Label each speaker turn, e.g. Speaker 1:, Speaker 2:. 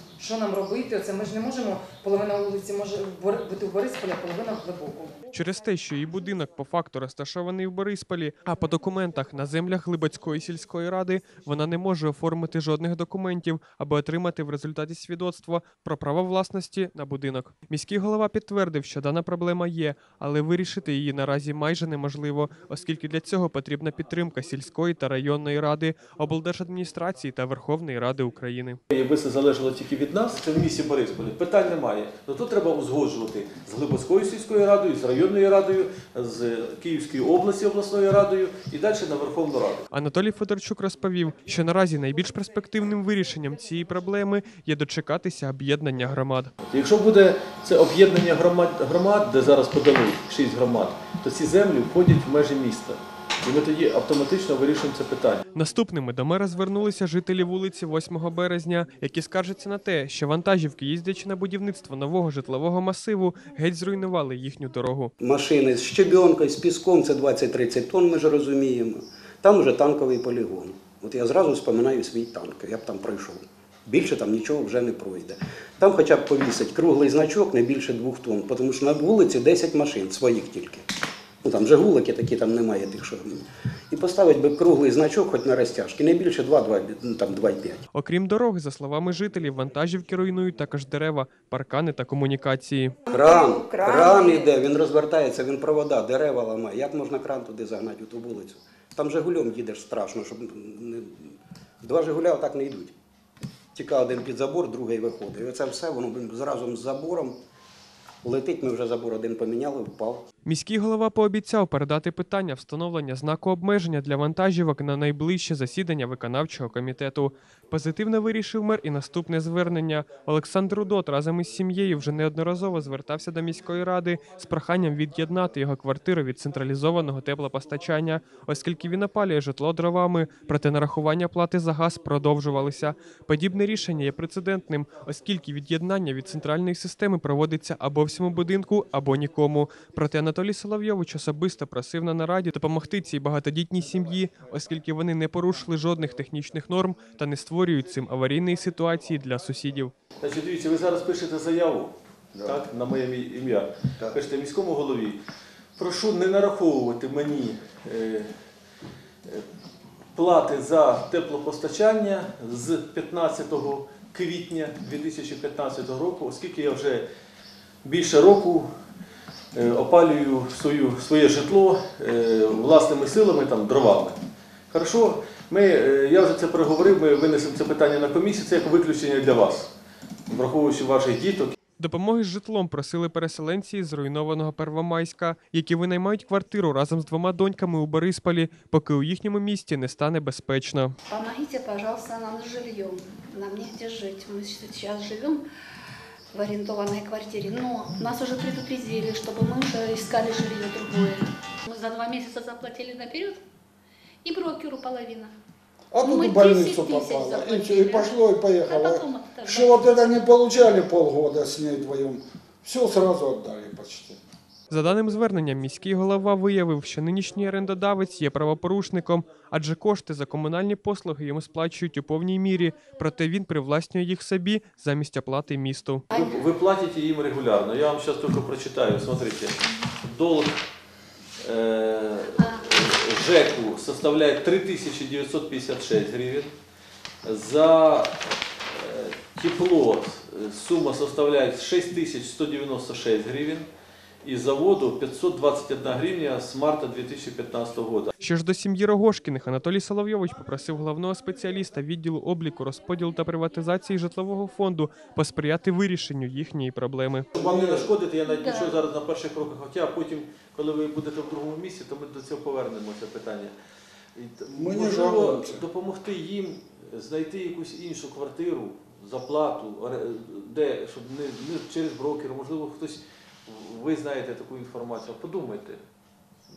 Speaker 1: Що нам робити? Оце ми ж не можемо. Половина вулиці може бути в Борисполі, а половина в Глибокому.
Speaker 2: Через те, що її будинок по факту розташований в Борисполі, а по документах на землях Глибоцької сільської ради вона не може оформити жодних документів, аби отримати в результаті свідоцтво про право власності на будинок. Міський голова підтвердив, що дана проблема є, але вирішити її наразі майже неможливо, оскільки для цього потрібна підтримка сільської та районної ради, облдержадміністрації та Верховної Ради України.
Speaker 3: Якби це залежало тільки від нас, це в місті Борисполі, питань немає. Ну тут треба узгоджувати з Глибоцькою сільською радою, з районною радою, з Київської області обласною радою і далі на Верховну Раду.
Speaker 2: Анатолій Федорчук розповів, що наразі найбільш перспективним вирішенням цієї проблеми є дочекатися об'єднання громад.
Speaker 3: Якщо буде це об'єднання громад, громад, де зараз подали шість громад, то ці землі входять в межі міста. І ми тоді автоматично вирішуємо це питання.
Speaker 2: Наступними до мера звернулися жителі вулиці 8 березня, які скаржаться на те, що вантажівки, їздячи на будівництво нового житлового масиву, геть зруйнували їхню дорогу.
Speaker 4: Машини з щебенкою, з піском це 20-30 тонн, ми ж розуміємо. Там вже танковий полігон. От я зразу вспоминаю свій танк, я б там пройшов. Більше там нічого вже не пройде. Там хоча б повісить круглий значок не більше двох тонн, тому що на вулиці 10 машин, своїх тільки. Ну там жигулики такі там немає тих, що. І поставить би круглий значок хоч на розтяжки, не більше 2, ну, там 2,5.
Speaker 2: Окрім дороги, за словами жителів, вантажівки руйнують також дерева, паркани та комунікації.
Speaker 4: Кран,
Speaker 1: кран
Speaker 4: кран іде, він розвертається, він провода, дерева ламає. Як можна кран туди загнати, у ту вулицю? Там Жигулем їдеш страшно, щоб не... два Жигуля отак не йдуть. Тільки один під забор, другий виходить. І оце все, воно разом з забором летить, ми вже забор один поміняли, впав.
Speaker 2: Міський голова пообіцяв передати питання встановлення знаку обмеження для вантажівок на найближче засідання виконавчого комітету. Позитивно вирішив мер і наступне звернення. Олександр Рудот разом із сім'єю вже неодноразово звертався до міської ради з проханням від'єднати його квартиру від централізованого теплопостачання, оскільки він опалює житло дровами, проте нарахування плати за газ продовжувалися. Подібне рішення є прецедентним, оскільки від'єднання від центральної системи проводиться або всьому будинку, або нікому. Проте Анатолій Соловйович особисто просив на нараді допомогти цій багатодітній сім'ї, оскільки вони не порушили жодних технічних норм та не створюють цим аварійної ситуації для сусідів.
Speaker 3: Значить, дивіться, ви зараз пишете заяву так, на моє ім'я. Пишете міському голові. Прошу не нараховувати мені е, е, плати за теплопостачання з 15 квітня 2015 року, оскільки я вже більше року опалюю свою, своє житло е, власними силами, там, дровами. Хорошо, ми, е, я вже це переговорив, ми винесемо це питання на комісію, це як виключення для вас, враховуючи ваших діток.
Speaker 2: Допомоги з житлом просили переселенці з зруйнованого Первомайська, які винаймають квартиру разом з двома доньками у Борисполі, поки у їхньому місті не стане безпечно.
Speaker 5: Помогите, пожалуйста, нам с жильем. Нам негде жить. Мы сейчас живем в арендованной квартире, но нас уже предупредили, чтобы мы уже искали жилье другое. Мы за два месяца заплатили наперед и брокеру половина.
Speaker 6: А тут
Speaker 5: мы
Speaker 6: в больницу
Speaker 5: 10 тысяч
Speaker 6: попала. И, и
Speaker 5: а?
Speaker 6: пошло, и
Speaker 5: А
Speaker 6: поехало.
Speaker 5: потом это
Speaker 6: Что вот это не получали полгода с ней вдвоем, все сразу отдали почти.
Speaker 2: За даним зверненням, міський голова виявив, що нинішній орендодавець є правопорушником, адже кошти за комунальні послуги йому сплачують у повній мірі, проте він привласнює їх собі замість оплати місту.
Speaker 3: Ви, ви платите їм регулярно. Я вам зараз тільки прочитаю. Смотрите, долг э, ЖЕКу составляє 3956 гривень. За е, тепло сумма составляет 6196 гривень. И за воду 521 гривня с марта 2015 года.
Speaker 2: Що ж до сім'ї Рогошкіних, Анатолій Соловйович попросив головного спеціаліста відділу обліку, розподілу та приватизації житлового фонду посприяти вирішенню їхньої проблеми.
Speaker 3: Щоб вам не нашкодити, я навіть нічого зараз на перших кроках, хоча потім, коли ви будете в другому місці, то ми до цього повернемо це питання.
Speaker 6: Ми не
Speaker 3: Можливо,
Speaker 6: жалуємося.
Speaker 3: допомогти їм знайти якусь іншу квартиру за плату, де, щоб не, не через брокера, можливо, хтось, ви знаєте таку інформацію. Подумайте,